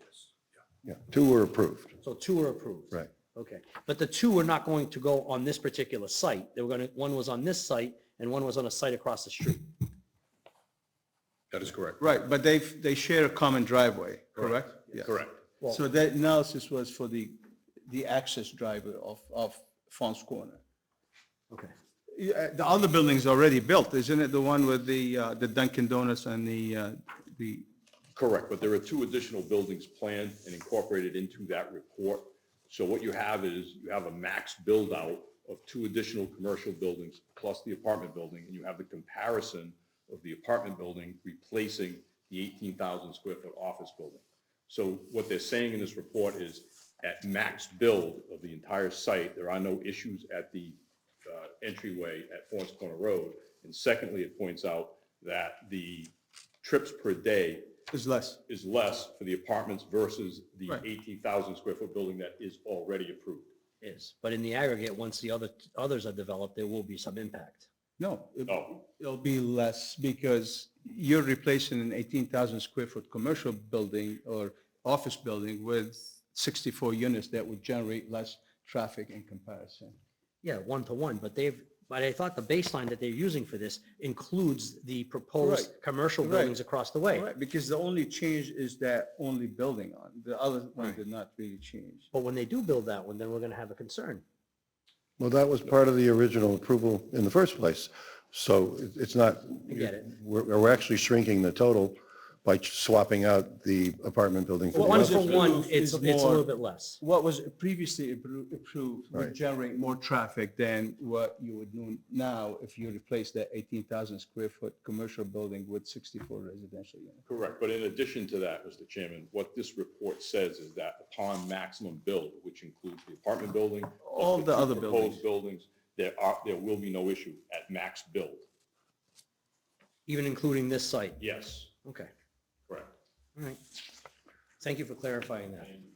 Yeah, two were approved. So two are approved? Right. Okay, but the two were not going to go on this particular site. They were going to, one was on this site and one was on a site across the street. That is correct. Right, but they, they share a common driveway, correct? Yeah. Correct. So that analysis was for the, the access driver of, of Fons Corner. Okay. Yeah, The other building's already built, isn't it? The one with the, uh, the Dunkin' Donuts and the, uh, the, Correct, but there are two additional buildings planned and incorporated into that report. So what you have is you have a max build-out of two additional commercial buildings plus the apartment building, and you have the comparison of the apartment building replacing the 18,000 square foot office building. So what they're saying in this report is at max build of the entire site, there are no issues at the uh, entryway at Forest Corner Road. And secondly, it points out that the trips per day is less. is less for the apartments versus the Right. 18,000 square foot building that is already approved. Is, but in the aggregate, once the other, others are developed, there will be some impact. No, it- Oh. it'll be less because you're replacing an 18,000 square foot commercial building or office building with 64 units that would generate less traffic in comparison. Yeah, one to one, but they've, but I thought the baseline that they're using for this includes the proposed Right. commercial Right. buildings across the way. Right, because the only change is that only building on, the other one did not really change. But when they do build that one, then we're going to have a concern. Well, that was part of the original approval in the first place. So it- it's not. I get it. We're, we're actually shrinking the total by swapping out the apartment building for the Well, One one's office. for just one, approved it's, it's is a little more- bit less. What was previously appro- approved would Right. generate more traffic than what you would do now if you replace that 18,000 square foot commercial building with 64 residential units. Correct. But in addition to that, Mr. Chairman, what this report says is that upon maximum build, which includes the apartment building. plus All the two other Proposed buildings, there are, there will be no issue at max build. Even including this site. Yes, Okay, correct. all right. Thank you for clarifying that.